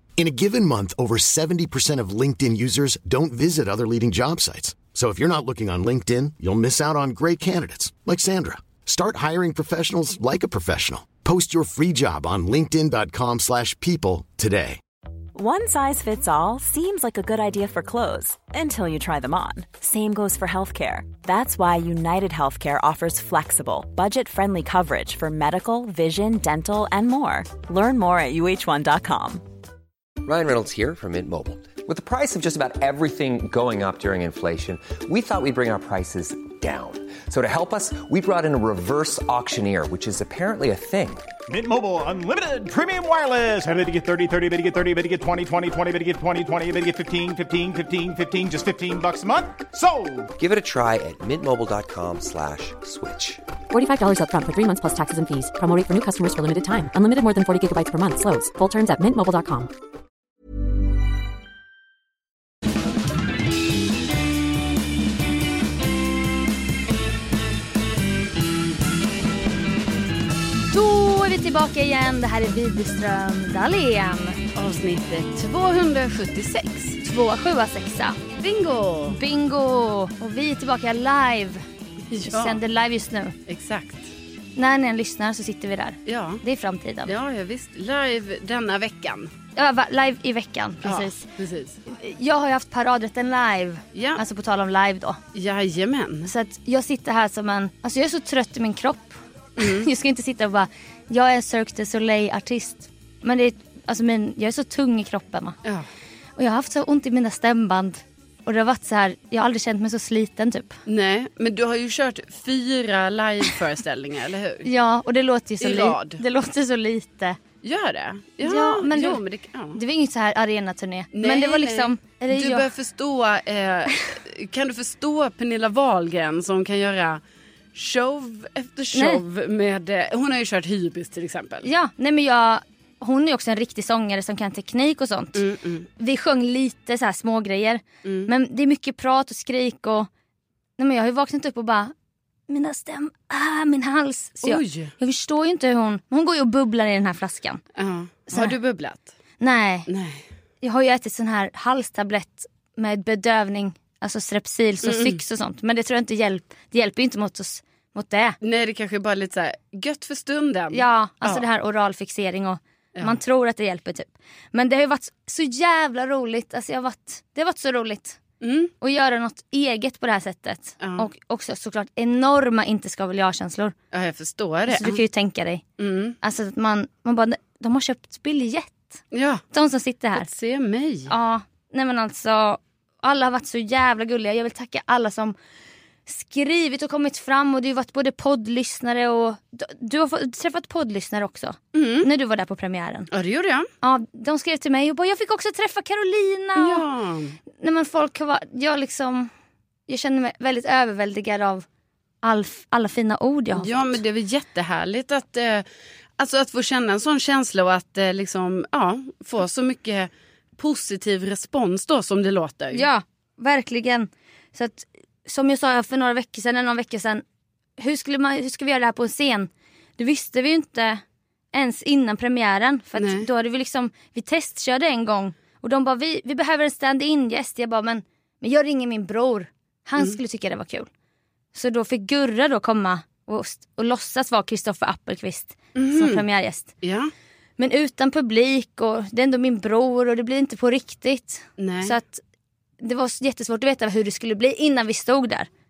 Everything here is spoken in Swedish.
In a given month, over 70% of LinkedIn users don't visit other leading job sites. So if you're not looking on LinkedIn, you'll miss out on great candidates like Sandra. Start hiring professionals like a professional. Post your free job on linkedin.com/people slash people today. One size fits all seems like a good idea for clothes until you try them on. Same goes for healthcare. That's why United Healthcare offers flexible, budget friendly coverage for medical, vision, dental, and more. Learn more at uh1.com. Ryan Reynolds here from Mint Mobile. With the price of just about everything going up during inflation, we thought we'd bring our prices down. So to help us, we brought in a reverse auctioneer, which is apparently a thing. Mint Mobile unlimited premium wireless. Ready to get 30, 30, bet you get 30, bet you get 20, 20, 20, bet you get 20, 20, bet you get 15, 15, 15, 15 just 15 bucks a month. So, Give it a try at mintmobile.com slash switch. $45 upfront for three months plus taxes and fees. Promo rate for new customers for limited time. Unlimited more than 40 gigabytes per month. Slows. Full terms at mintmobile.com. Då är vi tillbaka igen. Det här är Widerström Dahlén. Avsnittet 276. 276 Bingo! Bingo! Och vi är tillbaka live. Vi Ja. sänder live just nu. Exakt. När ni än lyssnar så sitter vi där. Ja. Det är framtiden. Ja. Ja, ja, visst. Live denna veckan. va- live i veckan, precis. Ja, precis. Jag har ju haft paradrätten live. Ja. Alltså på tal om live då. Jajamän. Så att jag sitter här som en... Alltså jag är så trött i min kropp. Mm. jag ska inte sitta och bara... Jag är en Cirque du Soleil-artist. Men det är... Alltså min, jag är så tung i kroppen. va. Ja. Och jag har haft så ont i mina stämband. Och det har varit så här, jag har aldrig känt mig så sliten typ. Nej, men du har ju kört fyra liveföreställningar, eller hur? Ja, och det låter ju så, I rad. det låter så lite. Gör det? Ja, men, jo, du, men det, ja. det var inget så här arenaturné. Nej, men det var nej. liksom... Eller du jag, bör förstå, eh, kan du förstå Pernilla Wahlgren som kan göra show efter show med, eh, hon har ju kört hybris till exempel. Ja, nej men jag... Hon är ju också en riktig sångare som kan teknik och sånt. Mm, Vi sjöng lite så här små grejer. Men det är mycket prat och skrik och... Nej men jag har ju vaknat upp och bara... Mina stäm... Ah, min hals. Så jag, Oj. jag förstår ju inte hur hon... Hon går ju och bubblar i den här flaskan. Ja. Så Har här. du bubblat? Nej. Nej. Jag har ju ätit sån här halstablett med bedövning, alltså Strepsils och Mm. Syx och sånt. Men det tror jag inte hjälper. Det hjälper ju inte mot, oss, mot det. Nej, det kanske är bara lite så här gött för stunden. Ja, alltså det här oralfixering och man tror att det hjälper typ. Men det har ju varit så jävla roligt. Alltså jag har varit, det har varit så roligt. Mm. Att göra något eget på det här sättet. Ja. Och också såklart enorma inte ska väl jag-känslor. Ja, jag förstår det. Så du kan ju tänka dig. Mm. Alltså att man, man bara, de har köpt biljett. Ja, De som sitter här. att se mig. Ja, nej men alltså. Alla har varit så jävla gulliga. Jag vill tacka alla som skrivit och kommit fram. Och du har varit både poddlyssnare och... Du, du har fått, träffat poddlyssnare också. Mm. När du var där på premiären. Ja, det gjorde jag. Ja, de skrev till mig och bara jag fick också träffa Carolina. Och, Ja. nej men folk har varit... Jag liksom... Jag känner mig väldigt överväldigad av all, alla fina ord jag har ja, fått. men det är väl jättehärligt att, eh, alltså att få känna en sån känsla och att eh, liksom, ja, få så mycket positiv respons då som det låter. Ja, verkligen. Så att, som jag sa för några veckor sedan, eller någon vecka sedan. Hur, skulle man, hur ska vi göra det här på en scen? Det visste vi ju inte ens innan premiären. För Nej. att då hade vi liksom, vi testkörde en gång. Och de bara, vi, vi behöver en stand-in gäst. Jag bara, men, men jag ringer min bror. Han skulle tycka det var kul. Så då fick Gurra då komma och, och låtsas vara Kristoffer Appelqvist som premiärgäst. ja. Men utan publik och det är ändå min bror och det blir inte på riktigt. Nej. Så att det var jättesvårt att veta hur det skulle bli innan vi stod där.